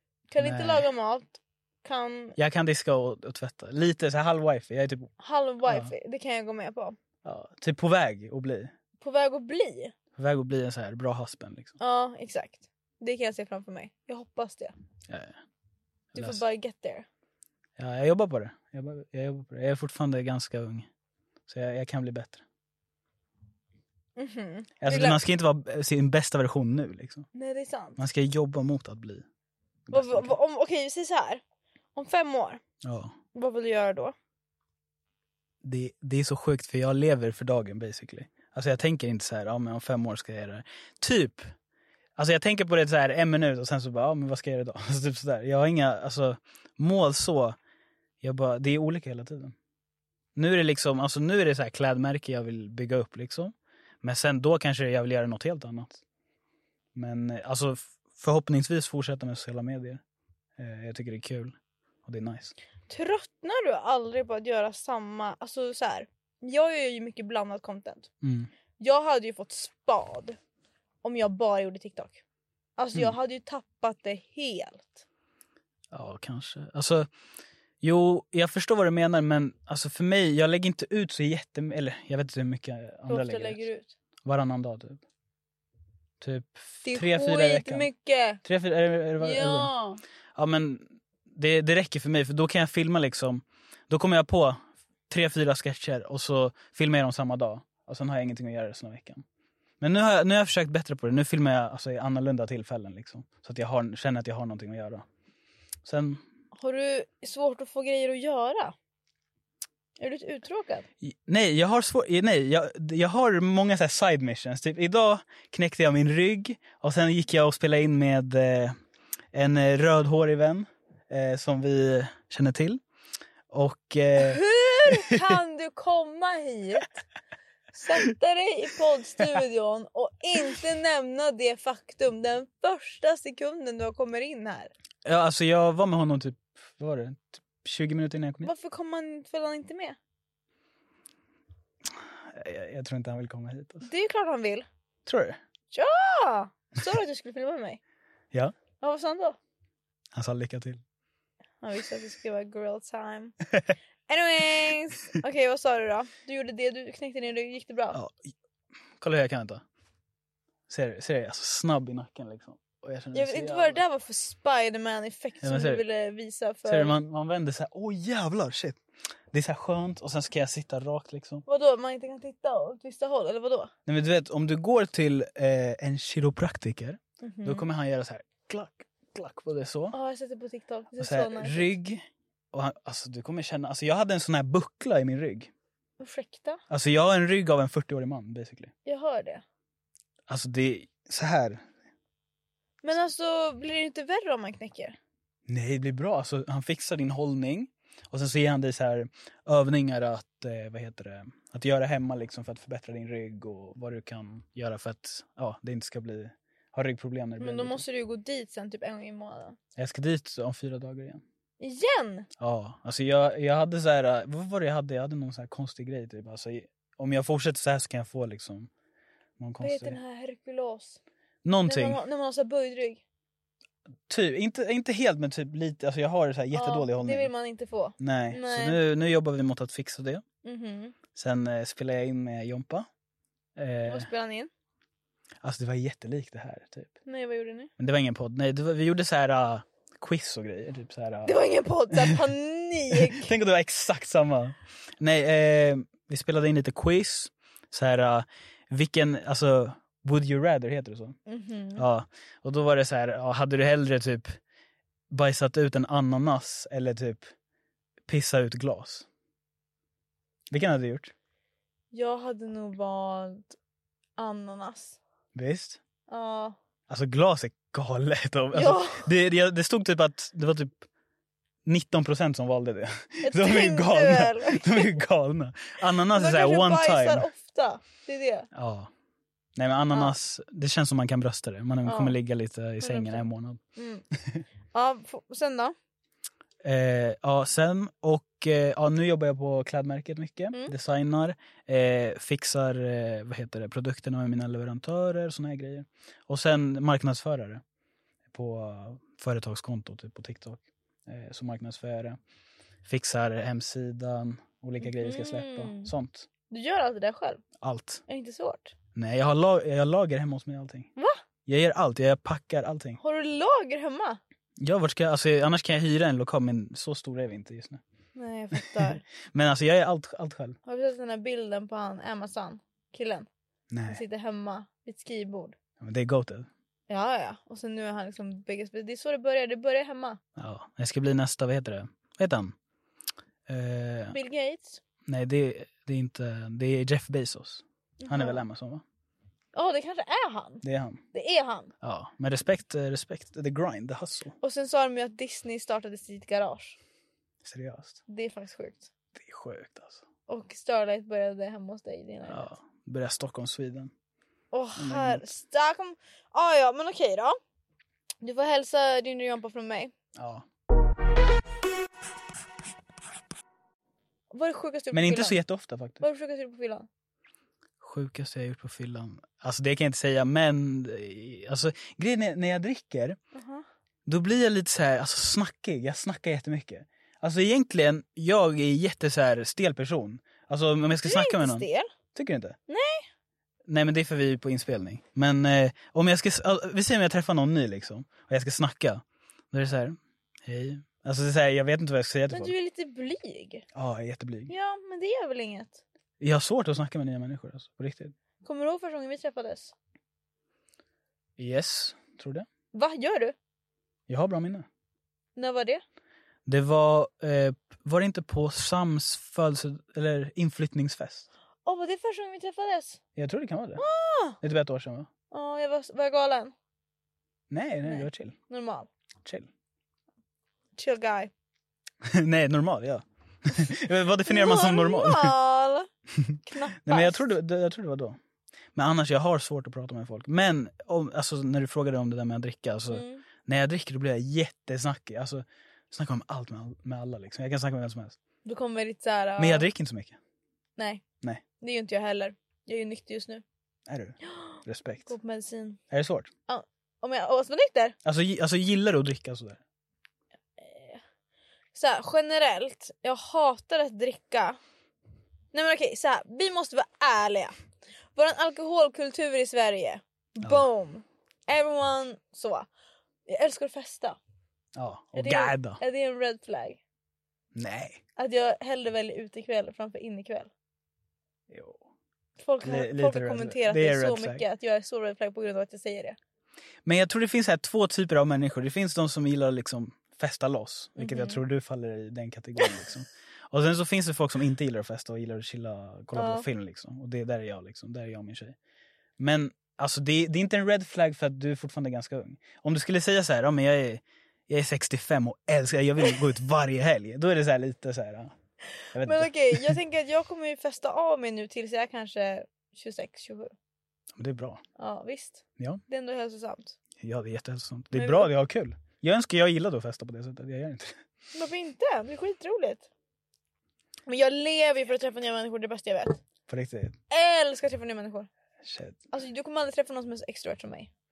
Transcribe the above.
Kan inte Nej. laga mat. Kan Jag kan diska och, och tvätta. Lite så här halv wifi. Jag är typ, halv wifi. Det kan jag gå med på. ja, typ på väg att bli. På väg att bli. På väg att bli en så här bra husband liksom. Ja exakt. Det kan jag se framför mig. Jag hoppas det. Ja, ja. Du Lös. får bara get there. Ja, jag jobbar på det. Jag, jobbar- jag, jobbar på det. jag är fortfarande ganska ung. Så jag, jag kan bli bättre. Mhm. Alltså, Det lät- man ska inte vara sin bästa version nu. Liksom. Nej det är sant. Man ska jobba mot att bli. Vad- vad- vad- om- Okej vi säger så här. Om fem år, Ja. vad vill du göra då? Det, det är så sjukt för jag lever för dagen basically. Alltså jag tänker inte så här, ja men om fem år ska jag göra det. Typ. Alltså jag tänker på det så här en minut och sen så bara, ja men vad ska jag göra idag? Alltså, typ så där. Jag har inga alltså, mål så. Jag bara, det är olika hela tiden. Nu är det liksom, alltså nu är det så här klädmärke jag vill bygga upp liksom. Men sen då kanske jag vill göra något helt annat. Men eh, alltså f- förhoppningsvis fortsätta med sociala medier. Eh, Jag tycker det är kul och det är nice. Tröttnar du aldrig på att göra samma, alltså så här. Jag gör ju mycket blandat content. Mm. Jag hade ju fått spad om jag bara gjorde TikTok. Alltså Mm. jag hade ju tappat det helt. Ja, kanske. Alltså, jo, jag förstår vad du menar, men alltså för mig, jag lägger inte ut så jättem... Eller jag vet inte hur mycket Hur andra ofta lägger, lägger du ut. ut? Varannan dag typ. Typ Det är tre, fyra i veckan. mycket. Tre, fyra, är det, är det, var- eller- Ja. ja, men det, det räcker för mig, för då kan jag filma liksom. Då kommer jag på tre, fyra sketcher och så filmar jag dem samma dag. Och sen har jag ingenting att göra resten av veckan. Men nu har, jag, nu har jag försökt bättre på det. Nu filmar jag alltså, i annorlunda tillfällen liksom. Så att jag har, känner att jag har någonting att göra. Sen Har du svårt att få grejer att göra? Är du lite uttråkad? Nej, jag har, svår, nej, jag, jag har många så här side missions. Typ, idag knäckte jag min rygg och sen gick jag och spelade in med eh, en eh, rödhårig vän eh, som vi känner till. Och eh, Hur kan du komma hit Sätta dig i poddstudion och inte nämna det faktum den första sekunden du kommer in här. Ja, alltså jag var med honom typ, vad var det, typ 20 minuter innan jag kom hit. Varför kom han, föll han inte med? Eh, Jag, jag tror inte han vill komma hit. Alltså. Det är ju klart han vill. Tror du? Ja! Sa du att du skulle filma med mig? Ja. Ja, vad sa han då? Han sa lycka till. Han visste att det skulle vara girl time. Anyways! Okej, vad sa du då? Du gjorde det, du knäckte ner, det gick det bra? Ja. Kolla hur jag kan vänta. Ser du? Ser du? Alltså snabb i nacken liksom. Och jag, känner Jag mig vet så inte vad det jävla- där var för Spiderman-effekt Ja, som men ser du du? ville visa för... Ser du? Man, man vänder så här, åh jävlar shit. Det är så här skönt och sen ska jag sitta rakt liksom. Vadå, man inte kan titta åt vissa håll? Eller vadå? Nej men du vet om du går till eh, en kiropraktiker då kommer han göra så här klack, klack på det så. Mm. Ja, jag har sett det på TikTok. Det är Och så så här, såna- rygg. Och han, alltså du kommer känna, alltså jag hade en sån här buckla i min rygg. Ursäkta? Alltså jag har en rygg av en 40-årig man basically. Jag hör det. Alltså det är så här. Men alltså, blir det inte värre om man knäcker? Nej det blir bra. Alltså han fixar din hållning. Och sen så ger han dig så här övningar att, eh, vad heter det, att göra hemma liksom för att förbättra din rygg och vad du kan göra för att, ja det inte ska bli, ha ryggproblem när du blir Men då äldre. måste du ju gå dit sen typ en gång i månaden. Jag ska dit om fyra dagar igen. Igen! Ja, alltså jag, jag hade så här, vad var det jag hade? Jag hade någon så här konstig grej typ. Alltså, om jag fortsätter så här så kan jag få liksom någon Vad heter konstig... den här herkulos? När Någonting. man, har- när man har så här böjd rygg. Typ, inte, inte helt men typ lite. Alltså jag har så här jättedålig ja, hållning. Det vill man inte få. Nej, Nej. så nu, nu jobbar vi mot att fixa det. Mhm. Sen eh, spelar jag in med Jompa. Eh, Vad spelade ni in? alltså det var jättelikt det här typ. Nej, vad gjorde ni? Men det var ingen podd. Nej, det var, vi gjorde så här ah, quiz och grejer. Typ så här, ah. Det var ingen podd! Så här, panik! Tänk om det var exakt samma. Nej, eh, vi spelade in lite quiz. Så här, eh, vilken, alltså Would you rather heter det så? Mhm. Ja, och då var det så här, ja, hade du hellre typ bajsat ut en ananas eller typ pissa ut glas? Vilken hade du gjort? Jag hade nog valt ananas. Visst? Ja. Alltså glas är galet. Alltså, Ja. det, det, det stod typ att det var typ 19% som valde det. Jag De är ju tänkte galna. väl. De är ju galna. Ananas är Man såhär kanske one bajsar time. ofta. Det är det. Ja. Nej men ananas, det känns som man kan brösta det. Man Ja. kommer ligga lite i sängen 100%. en månad. Mm. Ja, f- sen då? Eh, ja, sen och eh, ja, nu jobbar jag på klädmärket mycket. Mm. Designar, eh, fixar eh, vad heter det, produkterna med mina leverantörer, såna här grejer. Och sen marknadsförare på eh, företagskonto typ på TikTok. Eh, så marknadsförare, fixar hemsidan, olika grejer ska Mhm. släppa, sånt. Du gör allt det där själv? Allt. Är det inte svårt? Nej, jag har la- jag lager hemma hos mig allting. Va? Jag gör allt, jag packar allting. Har du lager hemma? Ja, vart ska jag, alltså, annars kan jag hyra en lokal, men så stor är vi inte just nu. Nej jag fattar. Men alltså jag gör allt, allt själv. Har du sett den här bilden på han Amazon? Killen. Han Nej, sitter hemma vid ett skrivbord. men det är goated. Ja ja, ja. Och sen nu är han liksom biggest. Det är så det börjar. Det börjar hemma. Ja, det ska bli nästa, vad heter det? Vad heter han? Eh, Bill Gates. nej, det, det är inte, det är Jeff Bezos. Han är Jaha. väl Amazon va? Ja det kanske är han. Det är han. Det är han. Ja, men respekt, eh, respekt, the grind, the hustle. Och sen sa de ju att Disney startade sitt garage. Seriöst, Det är faktiskt sjukt. det är sjukt alltså. Och Starlight började hemma hos dig i din lägenhet. Ja, börja Stockholm, Sweden. Åh Mm. herr... Stockholm. Ah, ja men okej då. Du får hälsa din Jompa från mig. Ja. Vad är det sjukaste du gjort Men på inte fyllan? så jätteofta faktiskt. Vad är det sjukaste du gjort på fyllan? Sjukaste jag gjort på fyllan? Alltså det kan jag inte säga men eh, alltså, grejen är när jag dricker då blir jag lite så här, alltså snackig, jag snackar jättemycket. Alltså egentligen, jag är jätte så här stel person. Alltså om jag ska snacka med någon. Stel? Tycker du inte? Nej. Nej men det är för vi är på inspelning. Men eh, om jag ska, alltså, vi säger om jag träffar någon ny liksom och jag ska snacka. Då är det så här, hej. Alltså det är så här, jag vet inte vad jag ska säga till Men folk. du är lite blyg. Ja, jag är jätteblyg. Ja men det är väl inget. Jag har svårt att snacka med nya människor alltså, på riktigt. Kommer du ihåg första gången vi träffades? Yes, tror det. Va gör du? Jag har bra minne. När var det? Det var, eh, var det inte på Sams födelse, eller inflyttningsfest? Åh var det första gången vi träffades? Jag tror det kan vara det. Ah! Det är typ ett år sedan va? Ja jag var, var jag galen? Nej, nej, Nej. det var chill. Normal. Chill. Chill guy. nej, normal ja. Vad definierar man som normal? Normal! Knappast. Nej, men jag tror, det, det- jag tror det var då. Men annars, jag har svårt att prata med folk. Men om, alltså, när du frågade om det där med att dricka. Alltså, Mm. När jag dricker då blir jag jättesnackig. Alltså, snackar om allt med, all- med alla. Liksom. Jag kan snacka med vem som helst. Du kommer ditt så här, Men jag dricker inte så mycket. Nej. Nej. Det är ju inte jag heller. Jag är ju nykter just nu. Är du? Respekt. Går på medicin. Är det svårt? Om jag måste vara nykter? Alltså, gi- alltså gillar du att dricka sådär? Så här, generellt, jag hatar att dricka. Nej men okej, så här, vi måste vara ärliga. Vår alkoholkultur i Sverige, boom! Everyone så. Jag älskar att festa. Ja. Är Och det, en, gadda. är det en red flag? Nej. Att jag hellre väljer utekväll framför innekväll? Jo. Folk Li- har, lite folk har red- kommenterat det det, är så red flag. mycket att jag är så red flag på grund av att jag säger det. Men jag tror det finns här två typer av människor. Det finns de som gillar att liksom festa loss, vilket Mhm. jag tror du faller i den kategorin. Liksom. Och sen så finns det folk som inte gillar att festa och gillar att chilla och kolla Ja. på film. Liksom. Och det där är jag, liksom. där är jag och min tjej. Men alltså, det, det är inte en red flag för att du är fortfarande ganska ung. Om du skulle säga så här, ja, men jag, är, jag är 65 och älskar, jag vill gå ut varje helg. Då är det så här lite så här, ja. jag vet Men inte. okej, jag tänker att jag kommer ju festa av mig nu tills jag är kanske 26, 27. Men Det är bra. Ja visst. Ja. Det är ändå hälsosamt. Ja, det är jättehälsosamt. Det är Men- bra, det är kul. Jag önskar jag gillade att festa på det sättet. Jag gör inte det. Men Varför inte? Det är skitroligt. Men jag lever ju för att träffa nya människor, det är det bästa jag vet. På riktigt. Älskar att träffa nya människor. Shit. Alltså du kommer aldrig träffa någon som är så extrovert som mig.